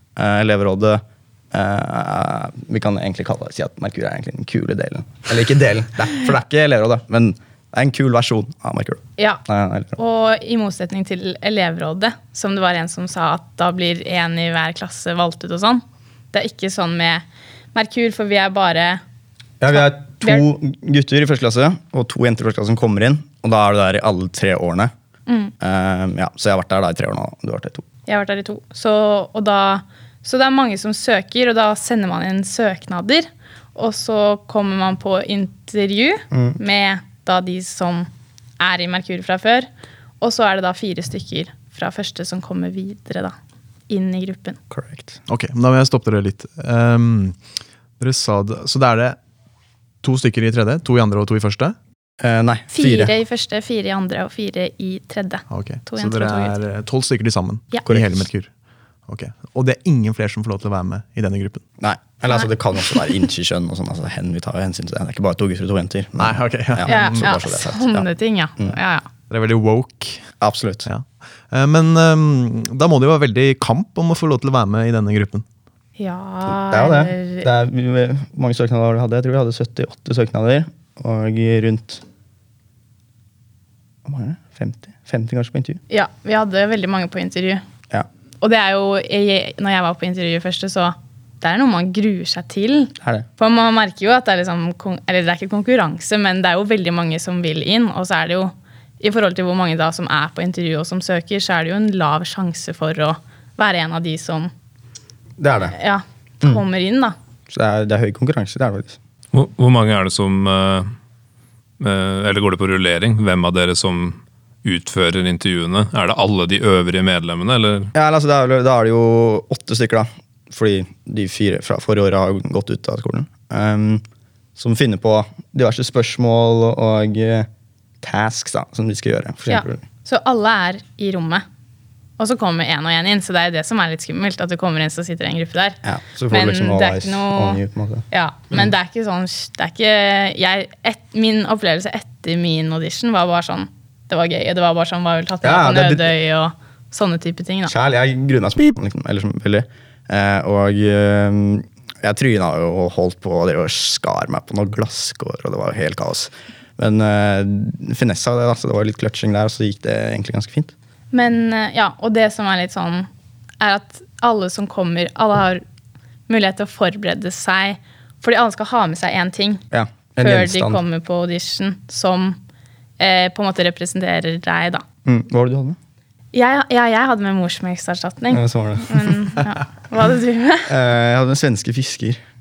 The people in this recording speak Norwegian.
Eh, elevrådet eh, Vi kan egentlig kalle det, si at Merkur er egentlig den kule delen. Eller ikke delen, det er, for det er ikke elevrådet, men det er en kul versjon av Merkur. Ja. Nei, nei, elevrådet. Og i motsetning til elevrådet, som det var en som sa at da blir én i hver klasse valgt ut og sånn. Det er ikke sånn med Merkur, for vi er bare Ja, vi er Vi er- to gutter i første klasse og to jenter i første klasse som kommer inn. Og da er du der i alle tre årene. Mm. Eh, ja, så jeg har vært der da i tre år nå. da. Du har vært der i to. Jeg har vært der i to. Så, og da, så det er mange som søker, og da sender man inn søknader. Og så kommer man på intervju Mm. med da de som er i Merkur fra før. Og så er det da fire stykker fra første som kommer videre da, inn i gruppen. Correct. Ok, men da må jeg stoppe dere litt. Ehm, dere sa det, så da er det to stykker i tredje, to i andre og to i første? Eh, nei, Fire, fire. i første, fire i andre og fire i tredje. Ah, Ok, To Så jenter dere og to er eh, tolv stykker til sammen? Ja. I hele Merkur. Ok, Og det er ingen flere som får lov til å være med i denne gruppen? Nei. Eller altså, det kan også være innkjønn og sånn. Altså, hen, vi tar jo hensyn til det. Det er ikke bare to gutter og to jenter. men- Nei, ok. Ja. Ja, sånn Ja, så ja, bare så det er sagt, ja. Mm. sånne ting, ja. ja, ja. Dere er veldig woke. Absolutt. Ja. Eh, Men ehm, da må det jo være veldig kamp om å få lov til å være med i denne gruppen. Ja, Det er jo det. eller- det er, vi- vi- mange søknader var det vi hadde. Jeg tror vi hadde 78 søknader. Og rundt Hvor mange er det? 50? 50 kanskje på intervju? Ja, vi hadde veldig mange på intervju. Ja. Og det er jo, jeg, når jeg var på intervjuet først, så det er noe man gruer seg til. Det er det. For man merker jo at det er liksom, kon- eller det er ikke konkurranse, men det er jo veldig mange som vil inn, og så er det jo, i forhold til hvor mange da som er på intervju og som søker, så er det jo en lav sjanse for å være en av de som Det er det. ja, Mm. kommer inn da. Så det er, det er høy konkurranse. Det er det faktisk. Hvor, hvor mange er det som eh, eh, Eller går det på rullering? Hvem av dere som utfører intervjuene? Er det alle de øvrige medlemmene, eller? Ja, eller altså, det er, vel- da er det jo åtte stykker, da. Fordi de fire fra forrige året har gått ut av skolen. Ehm, som finner på diverse spørsmål og eh, tasks da, som de skal gjøre. For Ja. eksempel. Så alle er i rommet. Og så kommer én og én inn, så det er jo det som er litt skummelt. At det kommer en som sitter i en gruppe der. Ja, så får du liksom all eyes on you, på en måte. Mm. Ja, men det er ikke sånn det er ikke, jeg, et, Min opplevelse etter min audition var bare sånn Det var gøy. Det var bare sånn, var vel tatt med Ja, på det- Nødøy og sånne type ting. da. Kjæl, jeg gruer meg som liksom, eller som veldig. Eh, og ehm, jeg tryna jo og holdt på og det var skar meg på noen glasskår, og det var jo helt kaos. Men eh, finessa det, da, så det var litt clutching der, og så gikk det egentlig ganske fint. Men eh, ja, og det som er litt sånn, er at alle som kommer, alle har mulighet til å forberede seg. Fordi alle skal ha med seg én ting Ja, en før de gjenstand. kommer på audition, som eh, på en måte representerer deg, da. Mm, hva var det du hadde med? Jeg, ja, jeg hadde med morsmelkerstatning. Ja, så var det. Men ja, hva hadde du med? Eh, jeg hadde med svenske fisker.